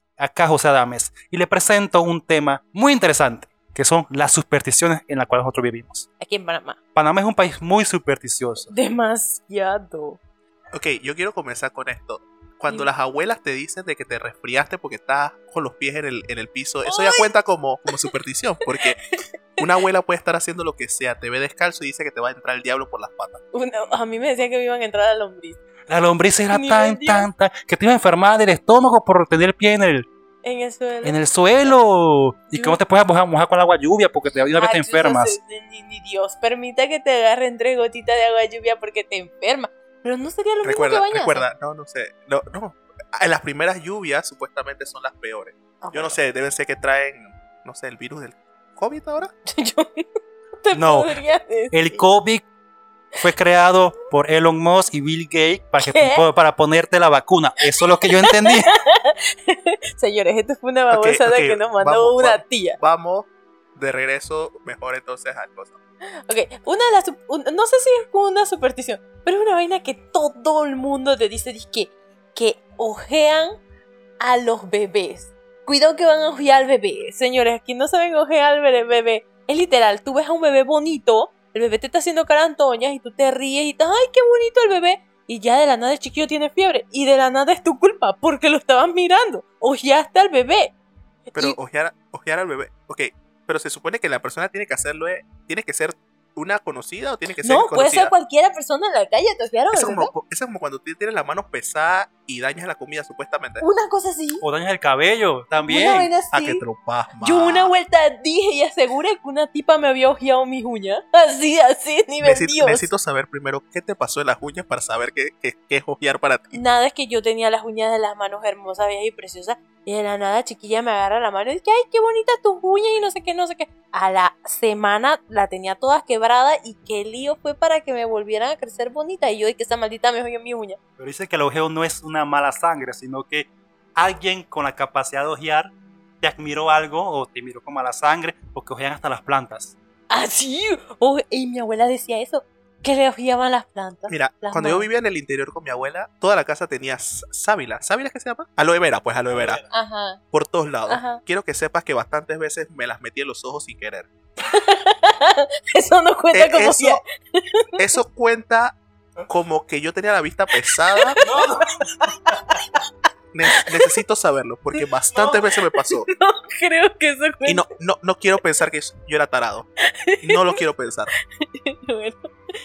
acá José Adames, y le presento un tema muy interesante, que son las supersticiones en las cuales nosotros vivimos. Aquí en Panamá. Panamá es un país muy supersticioso. Demasiado. Ok, yo quiero comenzar con esto. Cuando Dime. las abuelas te dicen de que te resfriaste porque estás con los pies en el, en el piso, eso ya cuenta como, como superstición, porque una abuela puede estar haciendo lo que sea, te ve descalzo y dice que te va a entrar el diablo por las patas. Una- a mí me decían que me iban a entrar a lombriz. La lombriz era Ni tan, Dios. tan, tan, que te iba a enfermar del estómago por tener el pie en el, En el suelo. en el suelo y que no te puedes mojar, mojar con agua lluvia porque te, una vez te Ay, yo no enfermas. sé, Ni, ni Dios permita que te agarren tres gotitas de agua lluvia porque te enferma. Pero no sería lo Recuerda, mismo que bañarse. recuerda, no, no sé, no, no. En las primeras lluvias supuestamente son las peores. Ah, Yo no sé, deben ser que traen, no sé, el virus del COVID ahora. Yo no te No. podría decir. El COVID fue creado por Elon Musk y Bill Gates para, ¿Qué? que, para ponerte la vacuna. Eso es lo que yo entendí. Señores, esto fue una babosada ok, que nos mandó vamos, una vamos. tía. Vamos de regreso mejor entonces al cosa. Ok, una de las. sup- un- no sé si es como una superstición, pero es una vaina que todo el mundo te dice: dice que, que ojean a los bebés. Cuidado que van a ojear al bebé. Señores, aquí no saben ojear al bebé- bebé. Es literal, tú ves a un bebé bonito, el bebé te está haciendo cara antoñas y tú te ríes y estás, ¡ay, qué bonito el bebé! Y ya de la nada el chiquillo tiene fiebre. Y de la nada es tu culpa porque lo estabas mirando. Ojeaste al bebé. Pero Y- ojear, ojear al bebé. Ok, pero se supone que la persona tiene que hacerlo. eh, Tiene que ser una conocida o tiene que ser no, puede ser desconocida? cualquiera persona en la calle, te ojearon Eso al es, bebé. como, cu- eso es como cuando tú tienes las manos pesadas y dañas la comida, supuestamente. Una cosa así. O dañas el cabello Una también. vaina Ah, así. que tropas, Yo una vuelta dije y aseguré que una tipa me había ojeado mis uñas. Así, así, ni necesito, Dios. necesito saber primero qué te pasó en las uñas para saber qué, qué- qué es ojear para ti. Nada es que yo tenía las uñas de las manos hermosas, bellas y preciosas. Y de la nada, chiquilla me agarra la mano y dice: ¡Ay, qué bonitas tus uñas! Y no sé qué, no sé qué. A la semana la tenía todas quebrada y qué lío fue para que me volvieran a crecer bonita. Y yo, y que esa maldita me ojeó mis uñas. Pero dice que el ojeo no es una mala sangre, sino que alguien con la capacidad de ojear te admiró algo o te miró con mala sangre porque ojean hasta las plantas. Así. Oh, y mi abuela decía eso: que le ojeaban las plantas. Mira, Las cuando yo manos. vivía en el interior con mi abuela, toda la casa tenía s- sábila. ¿Sábila es que se llama? Aloe vera, pues aloe vera. Ajá. Por todos lados. Ajá. Quiero que sepas que bastantes veces me las metí en los ojos sin querer. Eso no cuenta Eh, como ojear. eso, eso cuenta como que yo tenía la vista pesada. Ne- necesito saberlo, porque bastantes veces me pasó. Creo que eso cuenta. Y no, no, no quiero pensar que yo era tarado. No lo quiero pensar. Bueno,